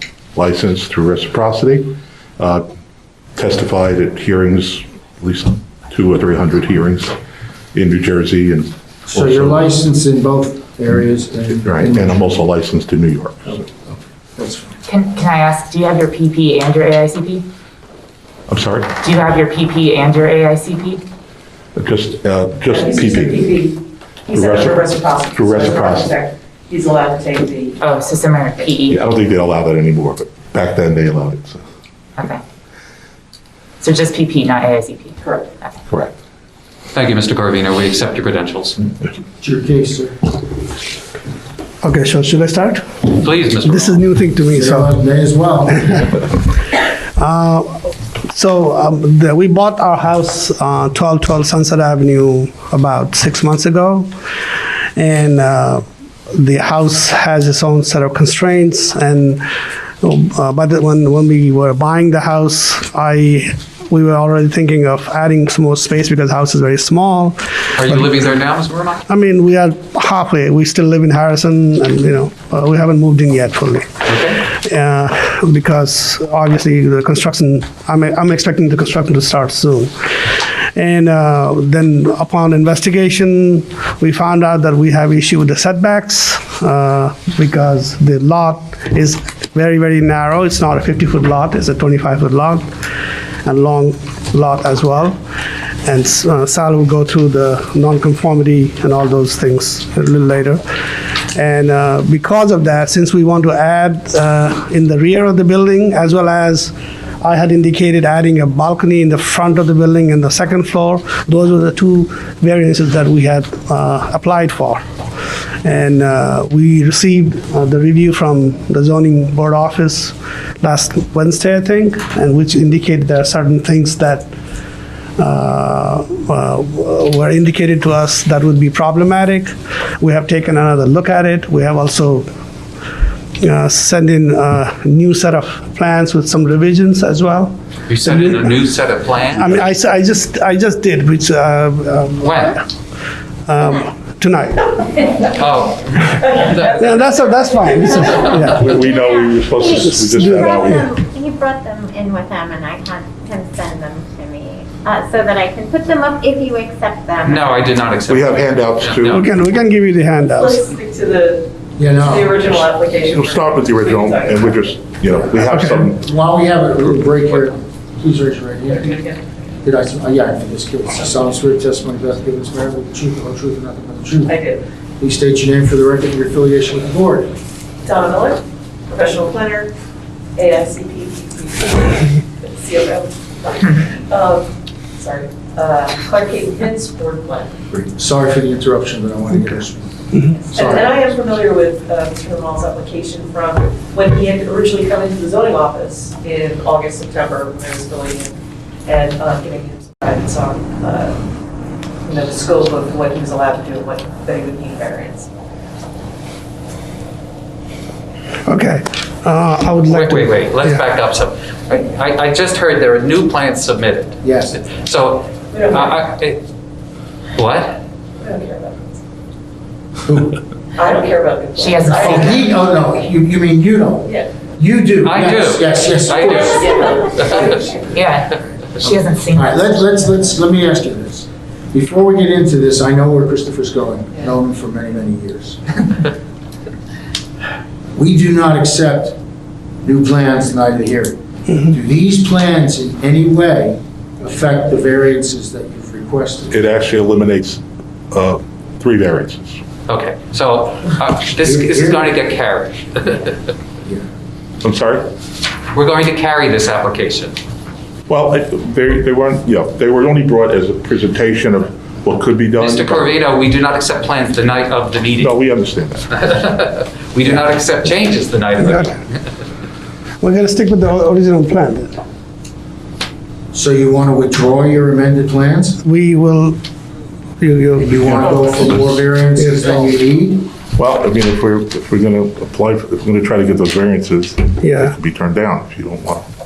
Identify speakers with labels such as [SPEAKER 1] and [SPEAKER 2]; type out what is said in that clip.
[SPEAKER 1] license through reciprocity. uh, Testified at hearings, at least two or 300 hearings in New Jersey and.
[SPEAKER 2] So you're
[SPEAKER 1] also-
[SPEAKER 2] licensed in both areas and.
[SPEAKER 1] Right, and I'm also licensed in New York.
[SPEAKER 2] That's fine.
[SPEAKER 3] Can, can I ask, do you have your PP and your AICP?
[SPEAKER 1] I'm sorry,
[SPEAKER 3] Do you have your PP and your AICP?
[SPEAKER 1] just, uh, just
[SPEAKER 4] He's just a
[SPEAKER 1] PP.
[SPEAKER 4] PP. He's a
[SPEAKER 1] Reciproc-
[SPEAKER 4] reciprocity.
[SPEAKER 1] through
[SPEAKER 4] So as an
[SPEAKER 1] reciprocity.
[SPEAKER 4] architect, He's allowed to take the,
[SPEAKER 3] Oh, so similar to
[SPEAKER 1] Yeah,
[SPEAKER 3] PE?
[SPEAKER 1] I don't think they allow that anymore, but back then they allowed it, so.
[SPEAKER 3] Okay. So just PP, not AICP?
[SPEAKER 4] correct.
[SPEAKER 3] Okay.
[SPEAKER 1] Correct.
[SPEAKER 5] Thank you, Mr. Corvino. We accept your credentials.
[SPEAKER 2] It's your case, sir.
[SPEAKER 6] Okay, so should I start?
[SPEAKER 5] Please, Mr.
[SPEAKER 6] This is new thing to me,
[SPEAKER 2] You
[SPEAKER 6] so.
[SPEAKER 2] know, May as well.
[SPEAKER 6] So um, the, we bought our house, uh, 1212 Sunset Avenue, about six months ago. And uh, the house has its own set of constraints. And uh, but when, when we were buying the house, I we were already thinking of adding some more space because the house is very small.
[SPEAKER 5] Are you living there now, Ms. Verma?
[SPEAKER 6] I mean, we are halfway. We still live in Harrison, and you know, uh, we haven't moved in yet fully. Uh, because obviously the construction, I'm, I'm expecting the construction to start soon. And uh, then upon investigation, we found out that we have issue with the setbacks uh, because the lot is very, very narrow. It's not a 50-foot lot, it's a 25-foot lot and long lot as well. And uh, Sal will go through the nonconformity and all those things a little later. And uh, because of that, since we want to add uh, in the rear of the building, as well as I had indicated adding a balcony in the front of the building and the second floor, those were the two variances that we had uh, applied for. And uh, we received uh, the review from the zoning board office last Wednesday, I think, and which indicated there are certain things that uh, were indicated to us that would be problematic. We have taken another look at it. We have also uh, sent in a new set of plans with some revisions as well.
[SPEAKER 5] You sent in a new set of plans?
[SPEAKER 6] I mean, I, s- I just, I just did, which, uh, uh,
[SPEAKER 5] When?
[SPEAKER 6] tonight.
[SPEAKER 5] Oh,
[SPEAKER 6] Yeah, that's, that's fine. It's- yeah.
[SPEAKER 1] We we know we were supposed to, we just
[SPEAKER 7] He
[SPEAKER 1] found
[SPEAKER 7] brought
[SPEAKER 1] out.
[SPEAKER 7] them, he brought them in with him and I had him send them to me, uh, so that I can put them up if you accept them.
[SPEAKER 5] no, I did not accept.
[SPEAKER 1] We have handouts
[SPEAKER 5] No.
[SPEAKER 1] too.
[SPEAKER 6] We can, we can give you the handouts.
[SPEAKER 4] Let's stick to the,
[SPEAKER 2] You
[SPEAKER 4] the
[SPEAKER 2] know,
[SPEAKER 4] original application.
[SPEAKER 1] We'll start with the original and we're just, you know, we have some,
[SPEAKER 2] while we have a little break here, please raise your right hand.
[SPEAKER 4] Okay.
[SPEAKER 2] Did I, uh, yeah, I think this kid, solemn swear testimony about giving this matter with the truth, the whole truth, and nothing but the truth.
[SPEAKER 4] I did.
[SPEAKER 2] Please state your name for the record, and your affiliation with the board.
[SPEAKER 4] Donna Miller, professional planner, AICP, COO. Um, Sorry, Uh, Clark King Pins, board planner.
[SPEAKER 2] Sorry for the interruption, but I want to get this.
[SPEAKER 4] And
[SPEAKER 2] Sorry.
[SPEAKER 4] and I am familiar with uh, Mr. Lamal's application from when he had originally come into the zoning office in August, September, when I was filling in and uh, giving him some guidance on, uh, you know, the scope of what he was allowed to do, and what, that he would need variance.
[SPEAKER 6] Okay. Uh, I would
[SPEAKER 5] Wait,
[SPEAKER 6] like to.
[SPEAKER 5] wait, wait, let's
[SPEAKER 6] Yeah.
[SPEAKER 5] back up some. I, I- I just heard there are new plans submitted.
[SPEAKER 2] Yes.
[SPEAKER 5] So,
[SPEAKER 4] We don't
[SPEAKER 5] uh,
[SPEAKER 4] care,
[SPEAKER 5] I- it- what?
[SPEAKER 4] we don't care about this. I don't care about this.
[SPEAKER 3] She hasn't
[SPEAKER 4] I-
[SPEAKER 2] Oh, he, oh, no, you, you mean you don't?
[SPEAKER 4] Yeah.
[SPEAKER 2] You do.
[SPEAKER 5] I
[SPEAKER 2] Yes,
[SPEAKER 5] do.
[SPEAKER 2] Yes, yes, of
[SPEAKER 5] I do.
[SPEAKER 2] course.
[SPEAKER 4] Yeah.
[SPEAKER 3] Yeah, she hasn't seen
[SPEAKER 2] All right,
[SPEAKER 3] it.
[SPEAKER 2] let's, let's, let's, let me ask you this. Before we get into this, I know where Christopher's going, known him for many, many years. We do not accept new plans tonight of hearing. Do these plans in any way affect the variances that you've requested?
[SPEAKER 1] it actually eliminates uh, three variances.
[SPEAKER 5] Okay, so uh, this this is going to get carried.
[SPEAKER 1] I'm sorry?
[SPEAKER 5] We're going to carry this application.
[SPEAKER 1] Well, I- they, they weren't, you know, they were only brought as a presentation of what could be done.
[SPEAKER 5] Mr. Corvino, we do not accept plans the night of the meeting.
[SPEAKER 1] No, we understand that.
[SPEAKER 5] We do not accept changes the night of the meeting.
[SPEAKER 6] Okay. We're gonna stick with the o- original plan then.
[SPEAKER 2] So you want to withdraw your amended plans?
[SPEAKER 6] We will, you, you.
[SPEAKER 2] You want to go for more variances than you need?
[SPEAKER 1] Well, I mean, if we're, if we're gonna apply, if we're gonna try to get those variances, they
[SPEAKER 6] Yeah.
[SPEAKER 1] could be turned down if you don't want,